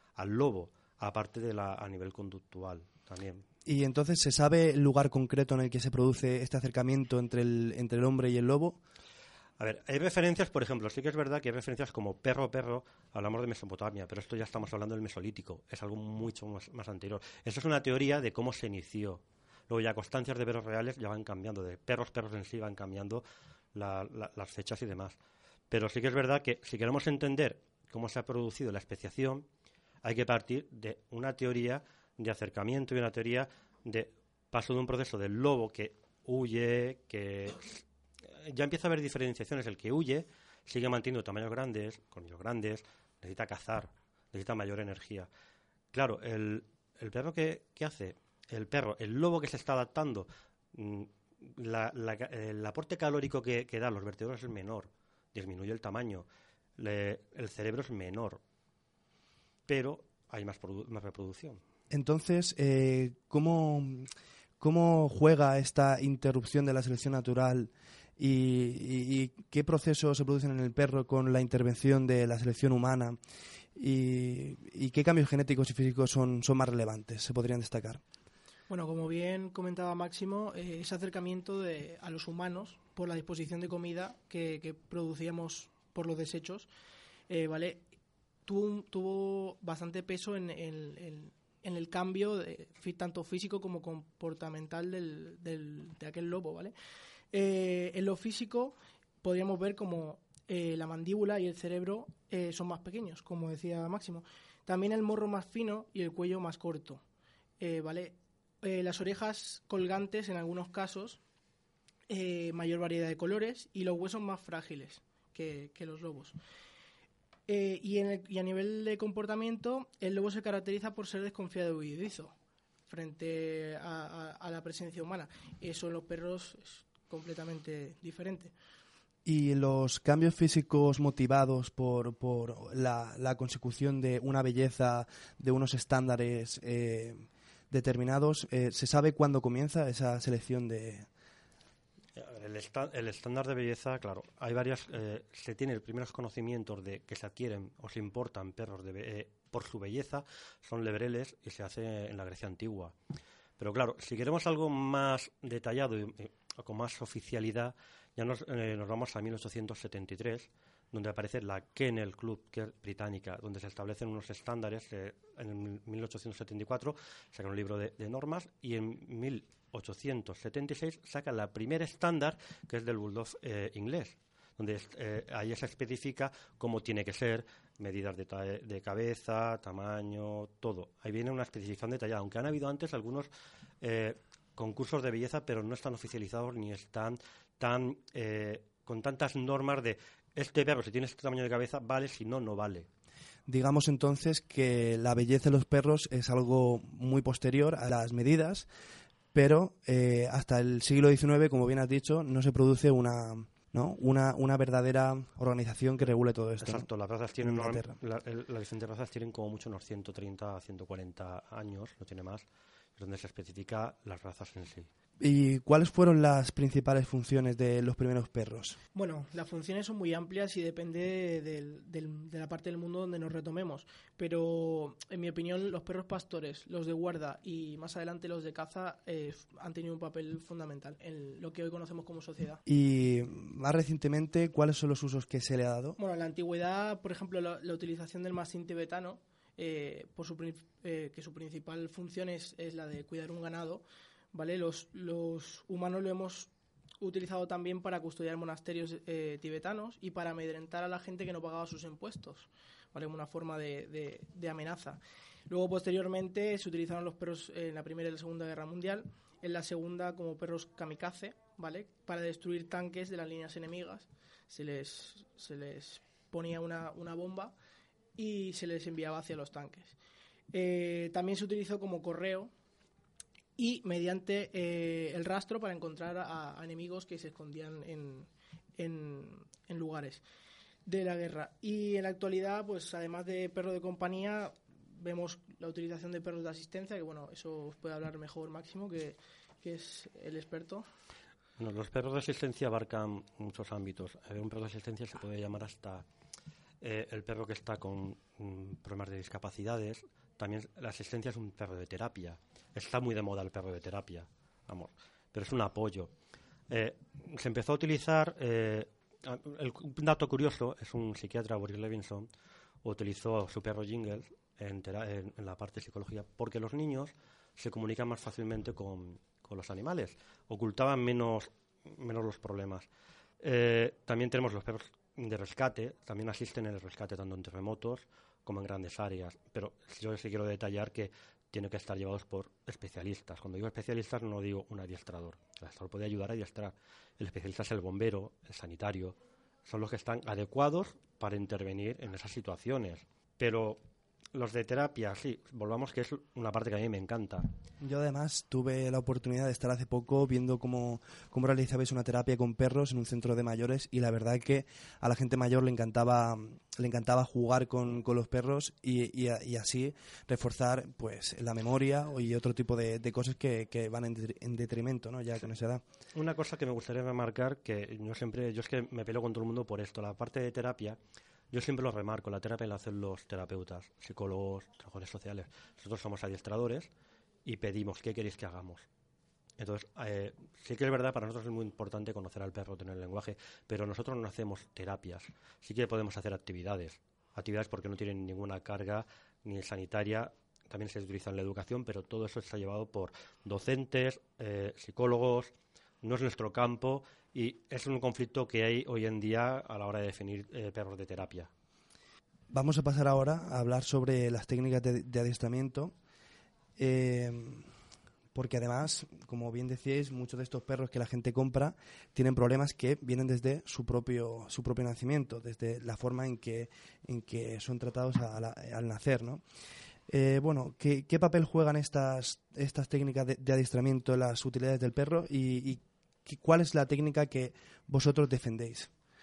al lobo, aparte de la, a nivel conductual también. Y entonces, ¿se sabe el lugar concreto en el que se produce este acercamiento entre el, entre el hombre y el lobo? A ver, hay referencias, por ejemplo, sí que es verdad que hay referencias como perro-perro, hablamos de Mesopotamia, pero esto ya estamos hablando del Mesolítico, es algo mucho más, anterior. Eso es una teoría de cómo se inició. Luego ya constancias de perros reales ya van cambiando, de perros, perros en sí van cambiando la, la, las fechas y demás. Pero sí que es verdad que si queremos entender cómo se ha producido la especiación, hay que partir de una teoría de acercamiento y una teoría de paso de un proceso del lobo que huye, que ya empieza a haber diferenciaciones. El que huye sigue manteniendo tamaños grandes, colmillos grandes, necesita cazar, necesita mayor energía. Claro, el, el perro que, que, hace, el perro, el lobo que se está adaptando, mm, la, el aporte calórico que, que da los vertebrados es menor, disminuye el tamaño, el cerebro es menor, pero hay más, más reproducción. Entonces, eh, ¿cómo, ¿cómo juega esta interrupción de la selección natural y, qué procesos se producen en el perro con la intervención de la selección humana y, qué cambios genéticos y físicos son, más relevantes, se podrían destacar. Bueno, como bien comentaba Máximo, eh, ese acercamiento de, a los humanos por la disposición de comida que, producíamos por los desechos, eh, ¿vale? Tuvo, tuvo, bastante peso en, el cambio tanto físico como comportamental del, de aquel lobo, ¿vale? Eh, en lo físico podríamos ver como eh, la mandíbula y el cerebro eh, son más pequeños, como decía Máximo. También el morro más fino y el cuello más corto. ¿vale? Las orejas colgantes en algunos casos, mayor variedad de colores y los huesos más frágiles que, los lobos. Y, en el, y, a nivel de comportamiento, el lobo se caracteriza por ser desconfiado y huidizo frente a, la presencia humana. Eso en los perros completamente diferente. ¿Y los cambios físicos motivados por, por la, la, consecución de una belleza, de unos estándares eh, determinados, eh, ¿se sabe cuándo comienza esa selección de...? El, esta, el estándar de belleza, claro, hay varias... Eh, se tienen primeros conocimientos de que se adquieren o se importan perros de, eh, por su belleza, son lebreles y se hace en la Grecia antigua. Pero claro, si queremos algo más detallado y con más oficialidad, ya nos, eh, nos, vamos a 1873, donde aparece la Kennel Club, que es británica, donde se establecen unos estándares. Eh, en 1874 saca un libro de, de, normas y en 1876 saca la primer estándar, que es del Bulldog eh, inglés, donde eh, ahí se especifica cómo tiene que ser, medidas de, de, cabeza, tamaño, todo. Ahí viene una especificación detallada, aunque han habido antes algunos eh, concursos de belleza, pero no están oficializados ni están tan eh, con tantas normas de este perro, si tiene este tamaño de cabeza, vale, si no, no vale. Digamos entonces que la belleza de los perros es algo muy posterior a las medidas, pero eh, hasta el siglo XIX, como bien has dicho, no se produce una, ¿no? Una, una verdadera organización que regule todo esto. Exacto, ¿no? las razas tienen, la, la, las diferentes razas tienen como mucho unos 130 a 140 años, no tiene más donde se especifica las razas en sí. ¿Y cuáles fueron las principales funciones de los primeros perros? Bueno, las funciones son muy amplias y depende de la parte del mundo donde nos retomemos. Pero, en mi opinión, los perros pastores, los de guarda y más adelante los de caza eh, han tenido un papel fundamental en lo que hoy conocemos como sociedad. Y más recientemente, ¿cuáles son los usos que se le ha dado? Bueno, en la antigüedad, por ejemplo, la, la utilización del mastín tibetano eh, por su, eh, que su principal función es, es, la de cuidar un ganado, ¿vale? Los, los humanos lo hemos utilizado también para custodiar monasterios eh, tibetanos y para amedrentar a la gente que no pagaba sus impuestos, ¿vale? Una forma de, de, de amenaza. Luego, posteriormente, se utilizaron los perros en la Primera y la Segunda Guerra Mundial, en la Segunda como perros kamikaze, ¿vale? Para destruir tanques de las líneas enemigas. Se les, se les ponía una, una bomba y se les enviaba hacia los tanques. Eh, también se utilizó como correo y mediante eh, el rastro para encontrar a, enemigos que se escondían en, en, lugares de la guerra. Y en la actualidad, pues además de perro de compañía, vemos la utilización de perros de asistencia, que bueno, eso os puede hablar mejor Máximo, que, que es el experto. los perros de asistencia abarcan muchos ámbitos. Un perro de asistencia se puede llamar hasta eh, el perro que está con mm, problemas de discapacidades. También la asistencia es un perro de terapia. Está muy de moda el perro de terapia, vamos, pero es un apoyo. Eh, se empezó a utilizar, eh, un dato curioso es un psiquiatra, Boris Levinson, utilizó su perro Jingle en, en, la parte de psicología porque los niños se comunican más fácilmente con, con los animales, ocultaban menos, menos los problemas. también tenemos los perros de rescate también asisten en el rescate tanto en terremotos como en grandes áreas. Pero yo sí quiero detallar que tiene que estar llevados por especialistas. Cuando digo especialistas no digo un adiestrador. El adiestrador puede ayudar a adiestrar. El especialista es el bombero, el sanitario. Son los que están adecuados para intervenir en esas situaciones. Pero los de terapia, sí, volvamos que es una parte que a mí me encanta. Yo además tuve la oportunidad de estar hace poco viendo cómo, cómo realizabais una terapia con perros en un centro de mayores y la verdad es que a la gente mayor le encantaba le encantaba jugar con, con los perros y, y, así reforzar pues la memoria y otro tipo de, de cosas que, que, van en, detrimento ¿no? ya con esa edad. Una cosa que me gustaría remarcar que yo siempre yo es que me peleo con todo el mundo por esto la parte de terapia yo siempre lo remarco, la terapia la hacen los terapeutas, psicólogos, trabajadores sociales. Nosotros somos adiestradores y pedimos qué queréis que hagamos. Entonces, eh, sí que es verdad, para nosotros es muy importante conocer al perro, tener el lenguaje, pero nosotros no hacemos terapias. Sí que podemos hacer actividades. Actividades porque no tienen ninguna carga ni sanitaria, también se utiliza en la educación, pero todo eso está llevado por docentes, eh, psicólogos, no es nuestro campo y es un conflicto que hay hoy en día a la hora de definir eh, perros de terapia. Vamos a pasar ahora a hablar sobre las técnicas de, adiestramiento. Eh, porque además, como bien decíais, muchos de estos perros que la gente compra tienen problemas que vienen desde su propio, su propio nacimiento, desde la forma en que, en que son tratados al nacer, ¿no? Eh, bueno, ¿qué, papel juegan estas, estas técnicas de, adiestramiento en las utilidades del perro y, cuál es la técnica que vosotros defendéis?